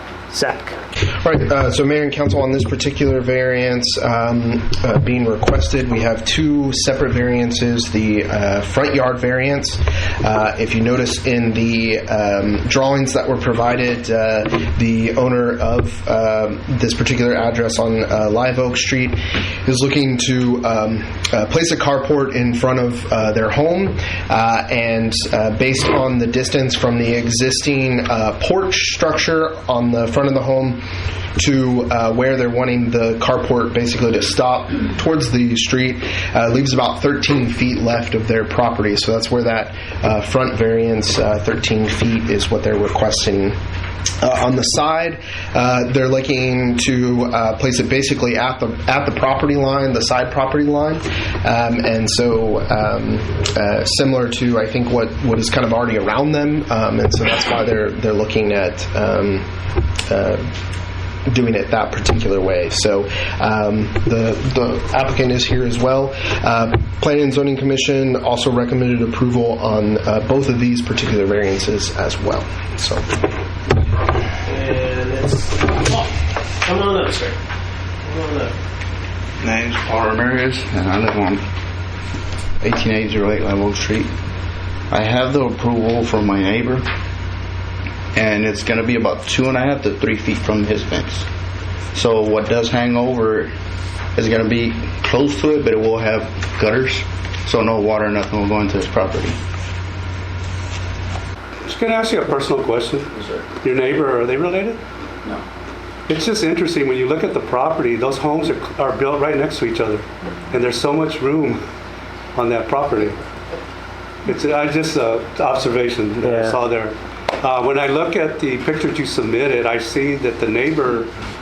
setback. All right, uh, so Mayor and Council, on this particular variance um, uh, being requested, we have two separate variances, the uh, front yard variance. uh, If you notice in the um, drawings that were provided, uh, the owner of um, this particular address on uh, Live Oak Street is looking to um, uh, place a carport in front of uh, their home, uh, and uh, based on the distance from the existing uh, porch structure on the front of the home to uh, where they're wanting the carport basically to stop towards the street uh, leaves about 13 feet left of their property. So that's where that uh, front variance, uh, 13 feet, is what they're requesting. Uh, on the side, uh, they're looking to uh, place it basically at the at the property line, the side property line, um, and so um, uh, similar to I think what, what is kind of already around them, um, and so that's why they're they're looking at um, uh, doing it that particular way. So um, the the applicant is here as well. Uh, Planning and Zoning Commission also recommended approval on uh, both of these particular variances as well. So. And it's, Uh, Oh, come on up, sir. Come on up. name's Paul Ramirez, and I live on 18808 Level Street. I have the approval from my neighbor, and it's going to be about two and a half to three feet from his fence. So what does hang over is going to be close to it, but it will have gutters, so no water, nothing will go into his property. Just gonna ask you a personal question. Your neighbor, are they related? No. It's just interesting, when you look at the property, those homes are, are built right next to each other, and there's so much room on that property. It's, I just, uh, observation that Yeah. I saw there. Uh, when I look at the pictures you submitted, I see that the neighbor,